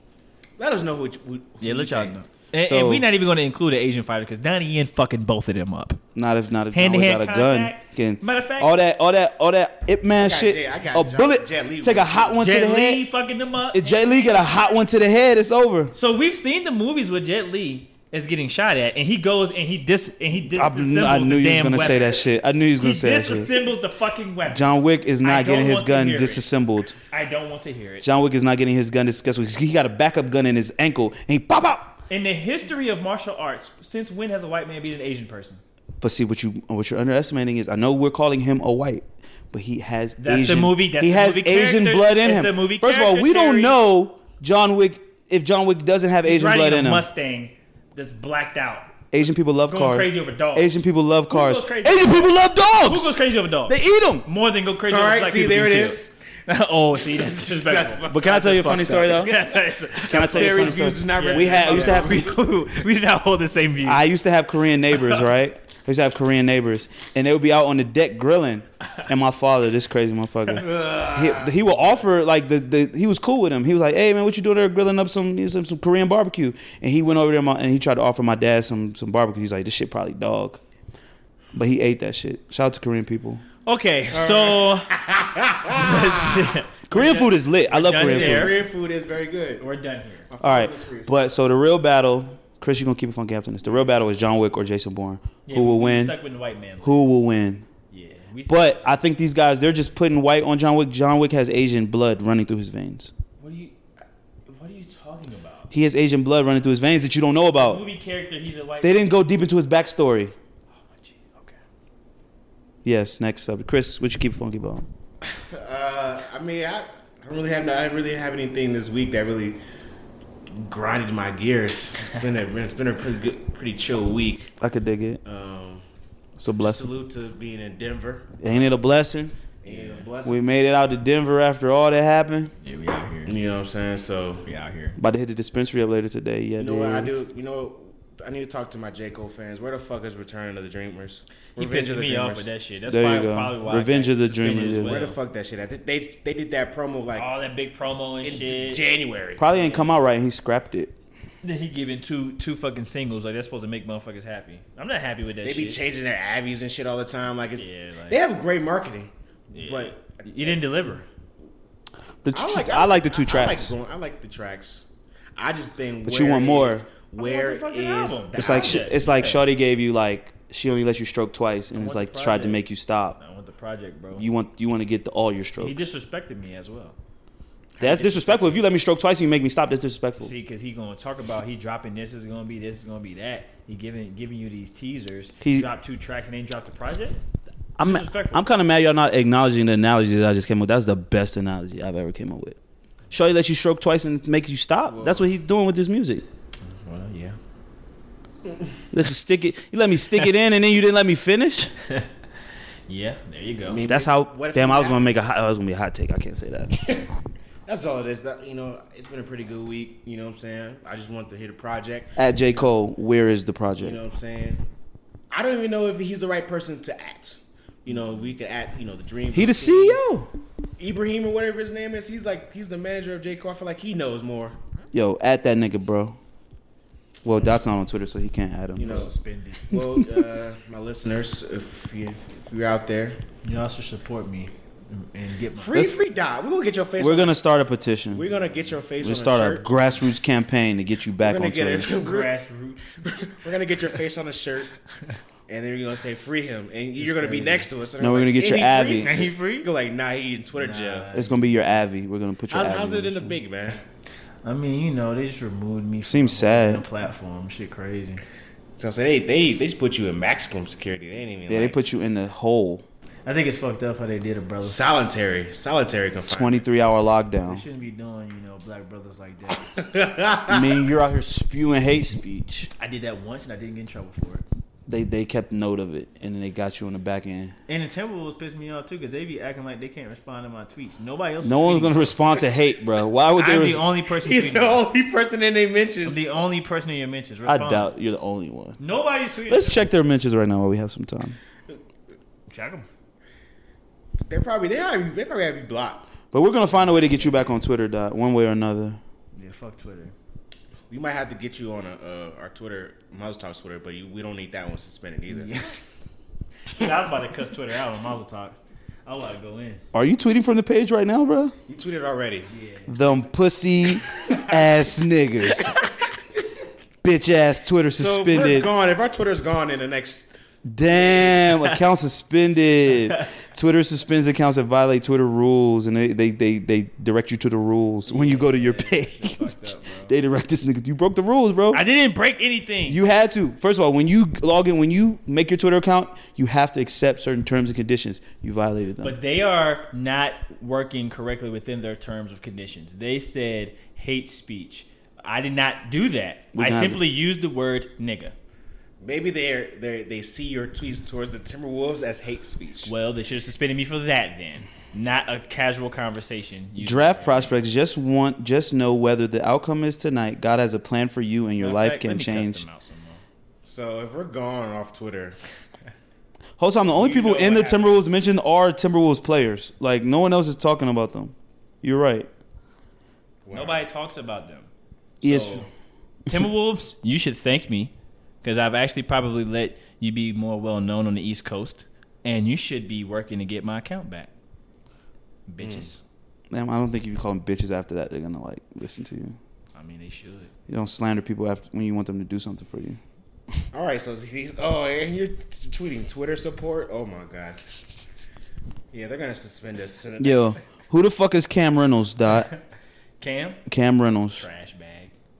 Let us know who. who yeah, who let you y'all think. know. And, So- we're not even going to include an Asian fighter because Donnie Yen fucking both of them up. Not if not if John Wick Hand-to-hand got a gun. contact. Again, Matter of fact- all that all that all that Ip Man got shit. Jay- I got a John- bullet. Jet Li take a with hot one to Jet the head. Li fucking them up. If Jay Lee get a hot one to the head, it's over. so we've seen the movies where Jet Li is getting shot at, and he goes and he dis and he I, disassembles I knew the you was damn gonna weapon. say that shit. I knew you was He gonna say that shit. disassembles the fucking weapon. John Wick is I not getting don't his want to gun hear it. disassembled. I don't want to hear it. John Wick is not getting his gun disassembled. He got a backup gun in his ankle and he pop out. In the history of martial arts, since when has a white man beat an Asian person? But see what you what you're underestimating is I know we're calling him a white, but he has That's the Asian. movie- that's he the has movie Asian character- blood in that's him. the movie First of all, character, we don't Terry. know John Wick if John Wick doesn't have Asian Riding blood a in him. Mustang that's blacked out. Asian people love Going cars. crazy over dogs. Asian people love cars. goes crazy? Asian people love Who goes dogs. crazy over dogs? They eat them. More than go crazy. All over right, black see, people there it getting is. killed. oh, see, that's disrespectful. But can I tell you a funny story though? Can Can I tell you a funny Terry's views do not story? We represent had my we used to have we did not hold the same view. I used to have Korean neighbors, right? I used to have Korean neighbors, and they would be out on the deck grilling. And my father, this crazy motherfucker, he, he would offer like the, the he was cool with him. He was like, "Hey man, what you doing there grilling up some some, some Korean barbecue?" And he went over there my, and he tried to offer my dad some some barbecue. He's like, "This shit probably dog," but he ate that shit. Shout out to Korean people. okay, so Korean food is lit. I love done Korean there. food. Korean food is very good. we're done here. All right, but so the real battle, Chris, you gonna keep it funky after this. The real battle is John Wick or Jason Bourne. Yeah, Who will we win? Stuck with the white man. Who will win? Yeah, we But I think these guys, they're just putting white on John Wick. John Wick has Asian blood running through his veins. what are you? What are you talking about? He has Asian blood running through his veins that you don't know about. Movie character, he's a white. Oh, They didn't go deep into his backstory. Okay. Yes, next subject. Chris, what you keep funky about? Uh, I mean, I, I really have not, I really have anything this week that really grinded my gears. It's been a it's been a pretty good, pretty chill week. I could dig it. Um, It's a blessing. salute to being in Denver. Ain't it a blessing? And a blessing. We made it out to Denver after all that happened. Yeah, we out here. you know what I'm saying? So We out here. About to hit the dispensary up later today. Yeah, you know what I dude. do? You know I need to talk to my J Cole fans. Where the fuck is Return of the Dreamers? He pissed me off with that shit. That's There you probably, go. probably why. I Revenge got of the suspended Dreamers, as yeah. well. Where the fuck that shit Oh, at? They they- they did that promo like All that big promo and in shit. January. Probably ain't come out right and he scrapped it. Then he giving two two fucking singles like that's supposed to make motherfuckers happy. I'm not happy with that They be shit. changing their Abbeys and shit all the time. Like it's Yeah, like- they have great marketing, Yeah. but you didn't deliver. The tr- I, like, the two tracks. I like, going- I like the tracks. I just think. But you where want more. is- Where I is? want the fucking album. the it's like sh- Yeah, it's like yeah. Shawty gave you like she only let you stroke twice and it's want like the tried to project. make you stop. I want the project, bro. You want you want to get the, all your strokes. he disrespected me as well. That's disrespectful. If you let me stroke twice and you make me stop, that's disrespectful. See, because he gonna talk about he dropping this is gonna be this is gonna be that. He giving giving you these teasers. He- He dropped two tracks and then dropped the project. I'm disrespectful. I'm kind of mad y'all not acknowledging the analogy that I just came up with. That's the best analogy I've ever came up with. Shorty lets you stroke twice and makes you stop. That's what he's doing with this music. Well, yeah. Let you stick it. You let me stick it in, and then you didn't let me finish. Yeah, there you go. mean, That's how. what if Damn, you I was have- gonna make a hot. I was gonna be a hot take. I can't say that. That's all it is. That you know, it's been a pretty good week. You know what I'm saying? I just want to hit a project. At J Cole, where is the You project? know what I'm saying? I don't even know if he's the right person to act. You know, we could add, you know, the E dream. He the E CEO. Ibrahim or whatever his name is. He's like, he's the manager of J. Cole. I feel like he knows more. Yo, at that nigga, bro. Well, that's not on Twitter, so he can't add him. You know, Suspended. well, uh, my listeners, if you if you're out there, You also support me and- and get my. free free dot. We're gonna get your face. We're gonna start a petition. we're We're gonna get your face. gonna on start a a shirt. grassroots campaign to get you We're back gonna on get Twitter. it. We're, Grassroots. we're gonna get your face on a shirt, and then you're gonna say free him, and you're gonna be next to us. And No, I'm we're gonna like, get your "Ain't he free?" Abby. Ain't he You free? go like, nah, he in Twitter jail. Nah. It's gonna be your Avi. We're gonna put your How's, Avi. how's on it in this the shit. big man? I mean, you know, they just removed me. Seems from sad. The platform, shit, crazy. So I'm saying they, they they just put you in maximum security. They ain't even Yeah, they like- put you in the hole. I think it's fucked up how they did it, brother. solitary solitary confinement. Twenty-three hour They lockdown. shouldn't be doing, you know, black brothers like that. I mean, you're out here spewing hate speech. I did that once and I didn't get in trouble for it. They they kept note of it, and then they got you on the back end. And the Timberwolves pissed me off too because they be acting like they can't respond to my tweets. Nobody else. No is one's tweeting. gonna respond to hate, bro. Why would they? I'm res- the only person. He's tweeting. the only person in they mentions. I'm the only person in your mentions. I Respond. doubt you're the only one. Nobody's tweeting. Let's check their mentions right now while we have some time. check them. They're probably they probably, they probably have you blocked. But we're gonna find a way to get you back on Twitter, dot one way or another. Yeah, fuck Twitter. We might have to get you on a, uh, our Twitter, Mouse Talks Twitter, but you, we don't need that one suspended either. Yeah. I was about to cuss Twitter out on Mazel Talk. I want to go in. Are you tweeting from the page right now, bro? You tweeted already. Yeah. Them pussy ass niggas, bitch ass Twitter So if we're suspended. gone. If our Twitter's gone in the next, Damn, account suspended. Twitter suspends accounts that violate Twitter rules, and they they they, they direct you to the rules when you go to your page. they direct this nigga. You broke the rules, bro. I didn't break anything. You had to. First of all, when you log in, when you make your Twitter account, you have to accept certain terms and conditions. You violated them. But they are not working correctly within their terms of conditions. They said hate speech. I did not do that. We I got it. simply used the word nigga. maybe they they they see your tweets towards the Timberwolves as hate speech. Well, they should have suspended me for that then. Not a casual conversation. You- Draft prospects just want just know whether the outcome is tonight. God has a plan for you, and your Matter of life fact, let can me cuss change. them out some more. So if we're gone off Twitter, Whole time, the only You people know in the what happened. Timberwolves mentioned are Timberwolves players. Like no one else is talking about them. You're right. wow. Nobody talks about them. ESP. So, Timberwolves, you should thank me because I've actually probably let you be more well known on the East Coast, and you should be working to get my account back, bitches. Damn, I don't think if you call them bitches after that, they're gonna like listen to you. I mean, they should. You don't slander people after when you want them to do something for you. All right, so he's oh, and you're t- t- tweeting Twitter support. Oh my god. Yeah, they're gonna suspend us. Yo, who the fuck is Cam Reynolds? Dot Cam, Cam Reynolds, trash bag,